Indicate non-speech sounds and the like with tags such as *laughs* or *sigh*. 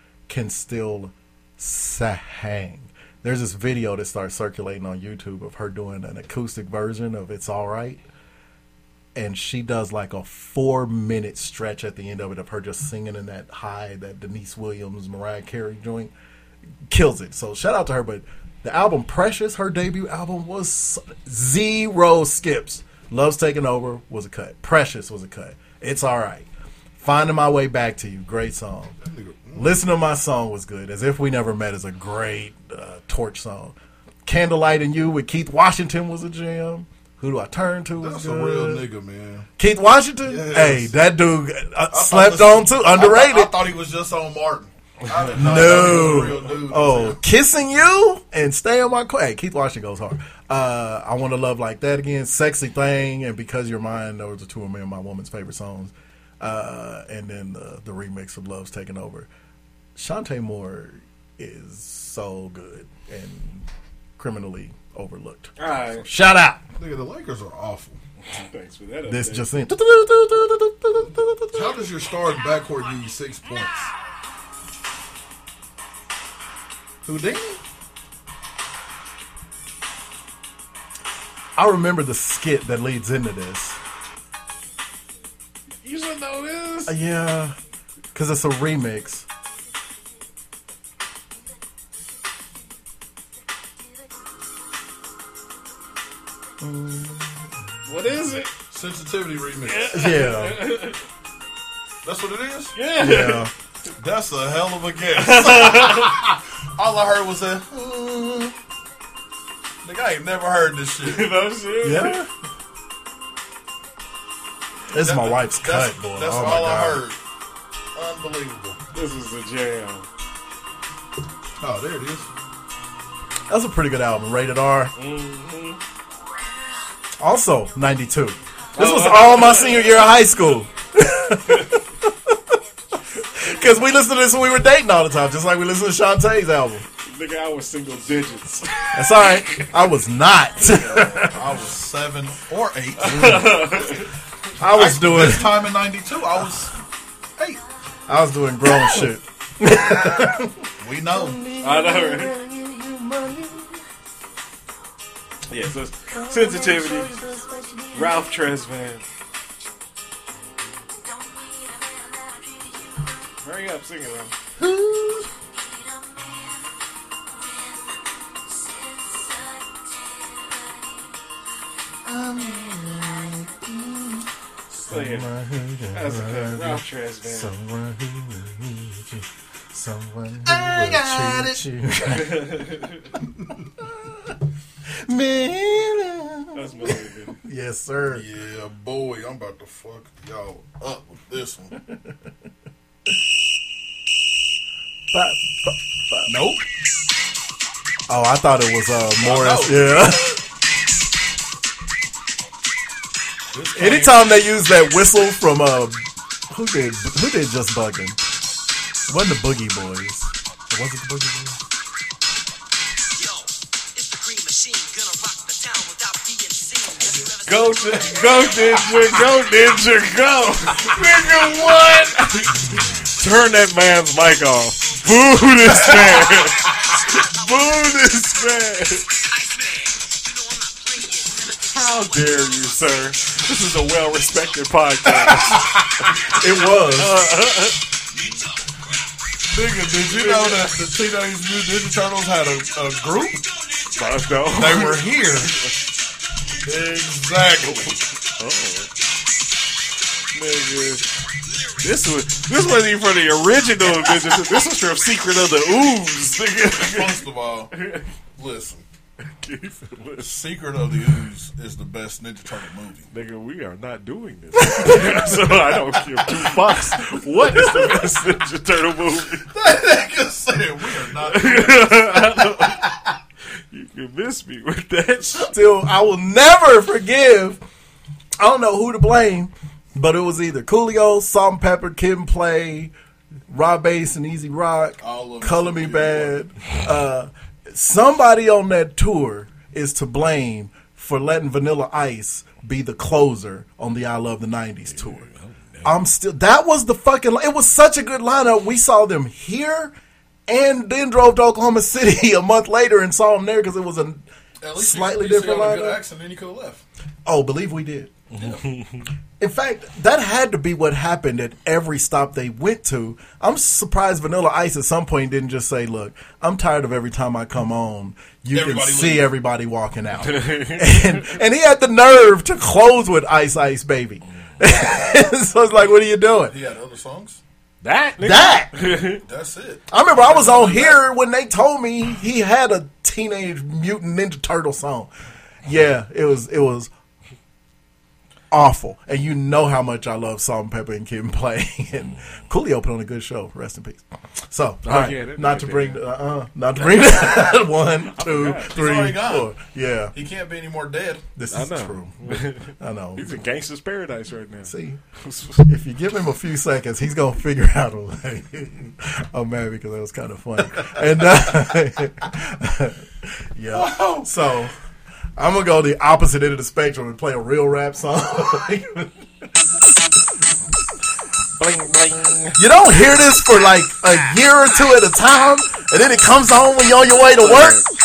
Can still sang. There's this video that starts circulating on YouTube of her doing an acoustic version of "It's All Right," and she does like a four minute stretch at the end of it of her just singing in that high, that Denise Williams, Mariah Carey joint. Kills it. So shout out to her. But the album Precious, her debut album, was zero skips. Love's Taking Over was a cut. Precious was a cut. It's all right. Finding My Way Back to You, great song. Listen to My Song was good. As If We Never Met is a great uh, torch song. Candlelight and You with Keith Washington was a jam. Who Do I Turn To? was That's a good. real nigga, man. Keith Washington? Yes. Hey, that dude uh, I thought slept this- on too. I thought- Underrated. I, thought he was just on Martin. I did not know he was a real No. dude. Oh, kissing you and stay on my qu- Hey, Keith Washington goes hard. Uh, I want to love like that again. Sexy thing and because you're mine. Those are two of me and my woman's favorite songs. Uh, and then the, the remix of Love's Taking Over. Shantae Moore is so good and criminally overlooked. All right. Shout out. Nigga, the Lakers are awful. Thanks for that. This update. just in. How does your starting backcourt give you six points? Houdini? I remember the skit that leads into this. You should know this. Uh, Yeah, because it's a *laughs* remix. What is it? Sensitivity remix. Yeah. That's what it is? *laughs* Yeah. Yeah. That's a hell of a *laughs* guess. All I heard was that. "Mm." Nigga, I ain't never heard this shit. no shit. Yeah. This is my wife's that's- cut, boy. That's Oh, my all God. I heard. Unbelievable. This is a jam. Oh, there it is. That's a pretty good album. Rated R. Mm-hmm. Also, 92. This Oh, was all my senior year of high *laughs* school. *laughs* Because we listened to this when we were dating all the time, just like we listened to Shantae's album. Nigga, I was single digits. That's all right. I was not. *laughs* I was seven or eight. I was doing- this time in '92. I was eight. I was doing grown *laughs* shit. we know. I know, right? Yeah, so it's sensitivity. Ralph Tresvant. Hurry up, sing it, Ralph. Play it. That's a good Ralph Tresvant. Someone who needs you. Someone who I will got treat it. *laughs* you. Man. That's Yes, sir. Yeah, boy, I'm about to fuck y'all up with this one. Nope. Oh, I thought it was uh, Morris. know. Yeah. *laughs* Anytime they use that whistle from uh, who did who did just bugging? It wasn't the Boogie Boys? Or Was it the Boogie Boys? Go to go ninja, go ninja, go. Nigga, what? Turn that man's mic off. Boo this man. Boo this man. How dare you, sir? This is a well respected podcast. it was. Nigga, did you know *laughs* that the Teenage Mutant Ninja Turtles had a, a group? They were here. exactly. Nigga. This was this wasn't even from the original Ninja. This was from Secret of the Ooze, nigga. *laughs* First of all, listen. Secret of the Ooze is the best Ninja Turtle *laughs* movie. Nigga, we are not doing this. *laughs* so I don't give two fucks. What is the best Ninja Turtle movie? That nigga said we are not. you can miss me with that. Still, I will never forgive. I don't know who to blame, but it was either Coolio, Salt and Pepper, Kim Play, Rob Bass and Easy Rock, Color Me Bad. Uh, somebody on that tour is to blame for letting Vanilla Ice be the closer on the I Love the 90s tour. I'm still. That was the fucking. It was such a good lineup. We saw them here, and then drove to Oklahoma *laughs* City a month later and saw them there because it was a At least slightly you, you different on a good lineup. accent, then you could have left. Oh, believe we did. In fact, that had to be what happened at every stop they went to. I'm surprised Vanilla Ice at some point didn't just say, "Look, I'm tired of every time I come on, you Everybody can see leave." everybody walking out." and, and he had the nerve to close with Ice Ice Baby. *laughs* so it's like, what are you doing? He had other songs. That nigga. That. That's it. I remember I was on here when they told me he had a Teenage Mutant Ninja Turtle song. Yeah, it was it was awful, and you know how much I love Salt and Pepper and Kim Play *laughs* and Coolio put on a good show. Rest in peace. So, all Oh, right, yeah, that- not to that- bring the, uh, uh, not to bring the, *laughs* one, two, He's three, already gone. four. Yeah, He can't be any more dead. this I is know. true. *laughs* I know. He's in gangster's paradise right now. See, if you give him a few seconds, he's gonna figure out a way. *laughs* I'm mad because that was kind of funny. And uh, *laughs* yeah, so I'm gonna go the opposite end of the spectrum and play a real rap song. *laughs* You don't hear this for like a year or two at a time, and then it comes on when you're on your way to work.